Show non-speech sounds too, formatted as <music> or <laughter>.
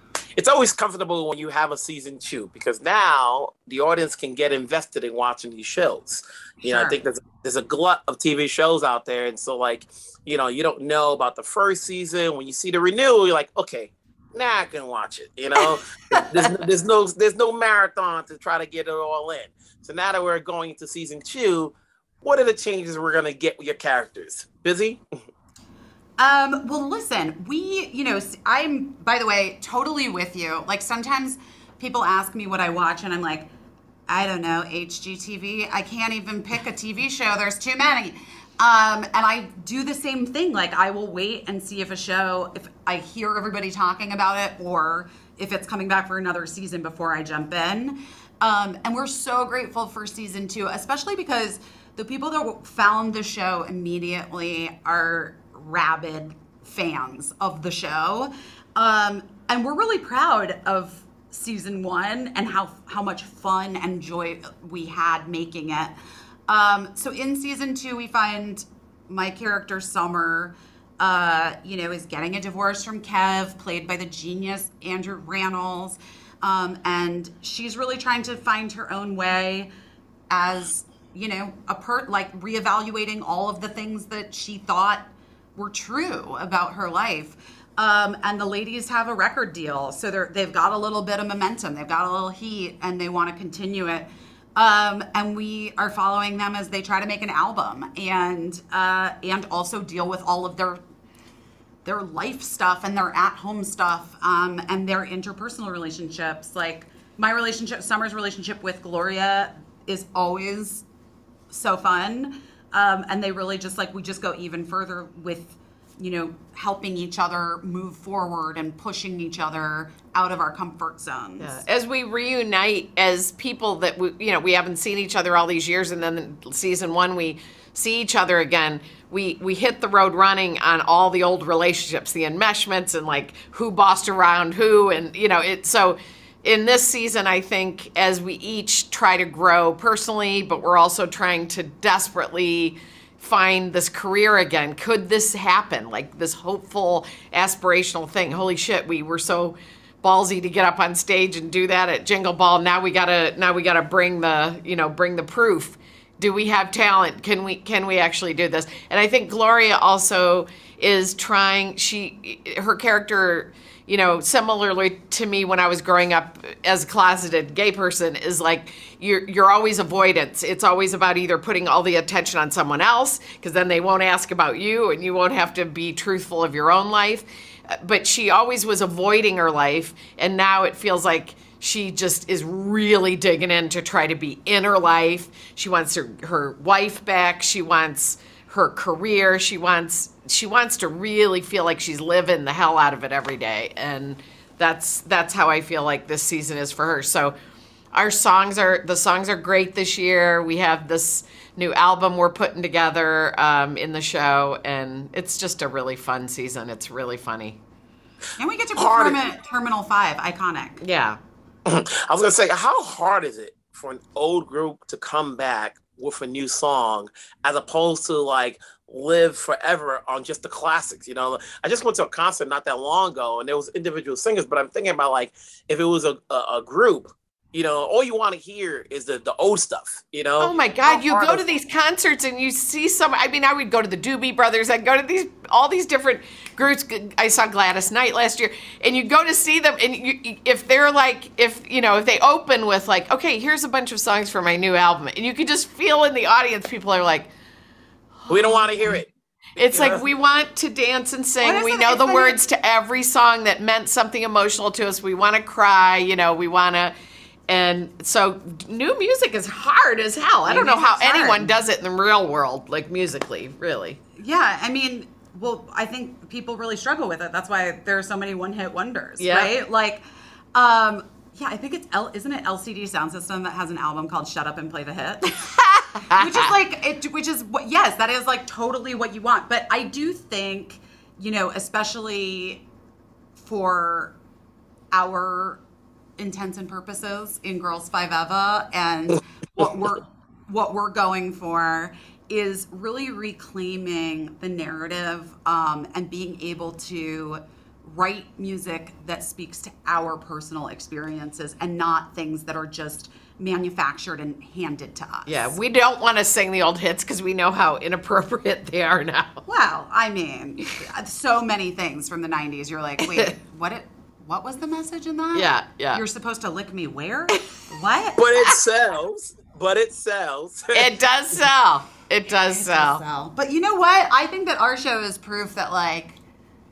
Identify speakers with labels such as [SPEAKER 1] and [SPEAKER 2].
[SPEAKER 1] it's always comfortable when you have a season two because now the audience can get invested in watching these shows. You know, I think there's there's a glut of TV shows out there, and so like, you know, you don't know about the first season. When you see the renewal, you're like, okay, now I can watch it. You know, <laughs> there's, there's no there's no marathon to try to get it all in. So now that we're going into season two, what are the changes we're gonna get with your characters? Busy? <laughs>
[SPEAKER 2] Um, well, listen, we, you know, I'm, by the way, totally with you. Like sometimes people ask me what I watch, and I'm like, I don't know, HGTV. I can't even pick a TV show. There's too many. Um, and I do the same thing. Like I will wait and see if a show, if I hear everybody talking about it, or if it's coming back for another season before I jump in. Um, and we're so grateful for season two, especially because the people that found the show immediately are rabid fans of the show. Um, and we're really proud of season one and how how much fun and joy we had making it. Um, so in season two, we find my character Summer, uh, you know, is getting a divorce from Kev, played by the genius Andrew Rannells, um, and she's really trying to find her own way as you know a per like reevaluating all of the things that she thought were true about her life. Um, and the ladies have a record deal, so they're they've got a little bit of momentum, they've got a little heat, and they want to continue it. Um, and we are following them as they try to make an album and uh, and also deal with all of their their life stuff and their at home stuff um, and their interpersonal relationships. Like my relationship, Summer's relationship with Gloria is always so fun. Um, and they really just like, we just go even further with, you know, helping each other move forward and pushing each other out of our comfort zones.
[SPEAKER 3] as we reunite as people that we you know we haven't seen each other all these years and then season one we see each other again we we hit the road running on all the old relationships the enmeshments and like who bossed around who and you know it so in this season i think as we each try to grow personally but we're also trying to desperately find this career again. Could this happen? Like this hopeful, aspirational thing. Holy shit, we were so ballsy to get up on stage and do that at Jingle Ball. Now we gotta now we gotta bring the you know bring the proof. Do we have talent? Can we can we actually do this? And I think Gloria also is trying. She her character you know, similarly to me when I was growing up as a closeted gay person, is like you're you're always avoidance. It's always about either putting all the attention on someone else because then they won't ask about you and you won't have to be truthful of your own life. But she always was avoiding her life, and now it feels like she just is really digging in to try to be in her life. She wants her her wife back. She wants her career. She wants she wants to really feel like she's living the hell out of it every day, and that's that's how I feel like this season is for her. So our songs are the songs are great this year. We have this new album we're putting together um, in the show, and it's just a really fun season. It's really funny.
[SPEAKER 2] And we get to
[SPEAKER 1] Hard-
[SPEAKER 2] perform at Terminal 5, iconic.
[SPEAKER 3] Yeah. <clears throat>
[SPEAKER 1] I was gonna say, how hard is it for an old group to come back with a new song, as opposed to like live forever on just the classics? You know, I just went to a concert not that long ago, and there was individual singers, but I'm thinking about like if it was a a, a group, you know, all you want to hear is the the old stuff. You know?
[SPEAKER 3] Oh my God! You go to these concerts and you see some. I mean, I would go to the Doobie Brothers. I'd go to these all these different groups. I saw Gladys Knight last year, and you go to see them. And you, if they're like, if you know, if they open with like, okay, here's a bunch of songs for my new album, and you can just feel in the audience, people are like,
[SPEAKER 1] We don't want to hear it. Oh.
[SPEAKER 3] it's
[SPEAKER 1] Yeah.
[SPEAKER 3] like we want to dance and sing. We know the
[SPEAKER 2] like-
[SPEAKER 3] words to every song that meant something emotional to us. We want to cry. You know, we want to. And so new music is hard as hell. I
[SPEAKER 2] New
[SPEAKER 3] don't know how
[SPEAKER 2] hard.
[SPEAKER 3] anyone does it in the real world, like musically, really.
[SPEAKER 2] Yeah, I mean, well, I think people really struggle with it. That's why there are so many one-hit wonders,
[SPEAKER 3] Yeah.
[SPEAKER 2] right? Like, um, yeah, I think it's L, isn't it LCD Soundsystem that has an album called "Shut Up and Play the Hit," <laughs> which is like, it, which is what, yes, that is like totally what you want. But I do think, you know, especially for our intents and purposes in Girls5eva and <laughs> what we're what we're going for is really reclaiming the narrative um, and being able to write music that speaks to our personal experiences and not things that are just manufactured and handed to us.
[SPEAKER 3] Yeah, we don't want to sing the old hits because we know how inappropriate <laughs> they are now.
[SPEAKER 2] Well, I mean, so many things from the '90s. You're like, wait, <laughs> what? It, what was the message in that?
[SPEAKER 3] Yeah, yeah.
[SPEAKER 2] You're supposed to lick me where? what? <laughs>
[SPEAKER 1] But it sells. But it sells. <laughs>
[SPEAKER 3] It does sell. It does sell.
[SPEAKER 2] sell. But you know what? I think that our show is proof that like